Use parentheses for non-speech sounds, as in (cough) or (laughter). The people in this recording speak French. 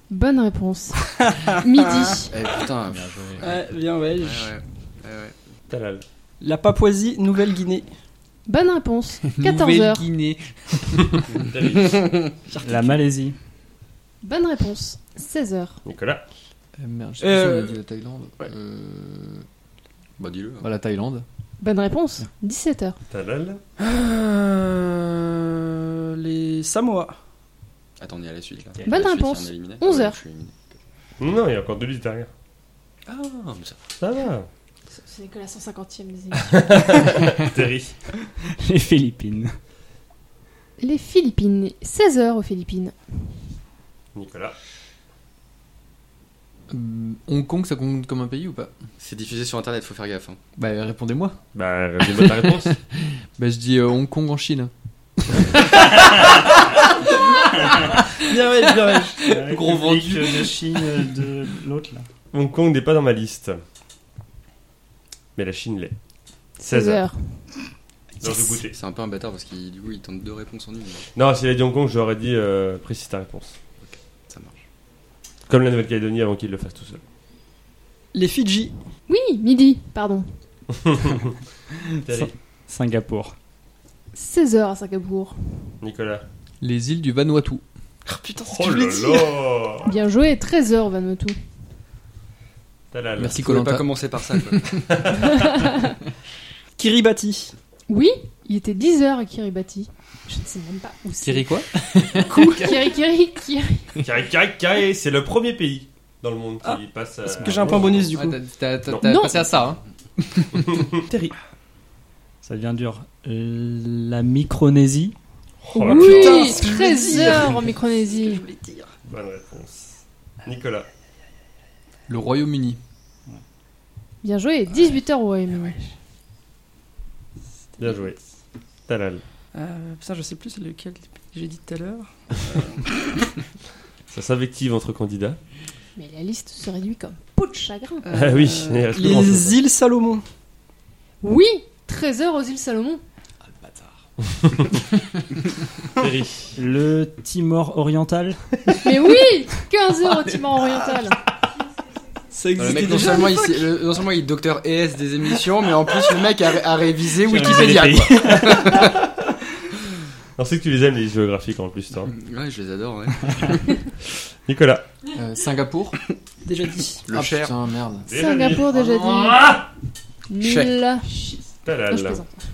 Bonne réponse. (laughs) Midi. Eh putain, Bien joué. Ouais, bien, ouais. ouais, ouais. Ouais, ouais. Talal. La Papouasie, Nouvelle-Guinée. Bonne (laughs) réponse 14h. Nouvelle-Guinée. Terry. La Malaisie. Bonne réponse 16h. Nicolas. Euh, merde, je sais pas si Euh, on a dit la Thaïlande. Euh, Bah dis-le. hein. bah, la Thaïlande. Bonne réponse 17h. Talal. Euh, les Samoa. Attendez, à la suite là. Bonne À la suite, réponse. c'est un éliminé. 11 Ouais, heures. je suis éliminé. Non, non, il y a encore deux listes derrière. Ah, mais ça- Ça va. C'est que la 150e des (laughs) Terry. (laughs) Les Philippines. (laughs) Les Philippines. 16h aux Philippines. Nicolas. Euh, Hong Kong, ça compte comme un pays ou pas c'est diffusé sur internet, faut faire gaffe. hein. Bah, répondez-moi. Bah, j'ai pas ta réponse. Bah, je dis euh, Hong Kong en Chine. Bien, ouais, bien, ouais. Gros vendu. De Chine, euh, de l'autre là. (laughs) Hong Kong n'est pas dans ma liste. Mais la Chine l'est. 16h. L'heure du goûter. C'est un peu un bâtard parce qu'il du coup il tente deux réponses en une. mais Non, s'il a dit Hong Kong, j'aurais dit euh, précise ta réponse. Ça marche. Comme la Nouvelle-Calédonie avant qu'il le fasse tout seul. Les Fidji. Oui, midi, pardon. Terry. Singapour. 16h à Singapour. Nicolas. Les îles du Vanuatu. Ah, putain, c'est ce Oh que je là voulais dire. là Bien joué, 13h au Vanuatu. Talal. Merci Tu pouvais pas Colanta. commencer par ça (laughs) quoi. Kiribati. Oui, il était 10h à Kiribati. Je ne sais même pas où c'est. Kiri quoi Cool. (laughs) Kiri, Kiri, Kiri. Kai, Kai, Kai, c'est le premier pays dans le monde qui Ah. passe à... Est-ce que j'ai un point bonus du Ah, coup t'as- T'as t'as- Non. t'as Non. passé à ça. hein. Terry. Ça devient dur. Euh, La Micronésie. Oh, la oui, putain, 13 heures en Micronésie. Bonne réponse. Nicolas. Le Royaume-Uni. Bien joué, 18 heures Ah au Royaume-Uni. Bien joué. Talal. Euh, putain, je sais plus c'est lequel j'ai dit tout à l'heure. Ça s'invective entre candidats. Mais la liste se réduit comme peau de chagrin. Euh, Ah oui, il reste plus grand-chose. les îles Salomon. Oui, 13 heures aux îles Salomon. Terry. Le Timor oriental. Mais oui, 15 (laughs) heures au Timor oriental. Ça Le existait mec, non déjà. seulement, il, sait- le- non seulement il est docteur ES des émissions, mais en plus le mec a, a révisé J'ai Wikipédia. révisé Quoi. (laughs) On sait que tu les aimes, les géographiques en plus, toi. Ouais, je les adore. Ouais. Nicolas. Euh, Singapour. Déjà dit. Le ah, Cher. Putain, merde. Singapour déjà dit. Ah Chais. Nul. Non, je Talal. plaisante.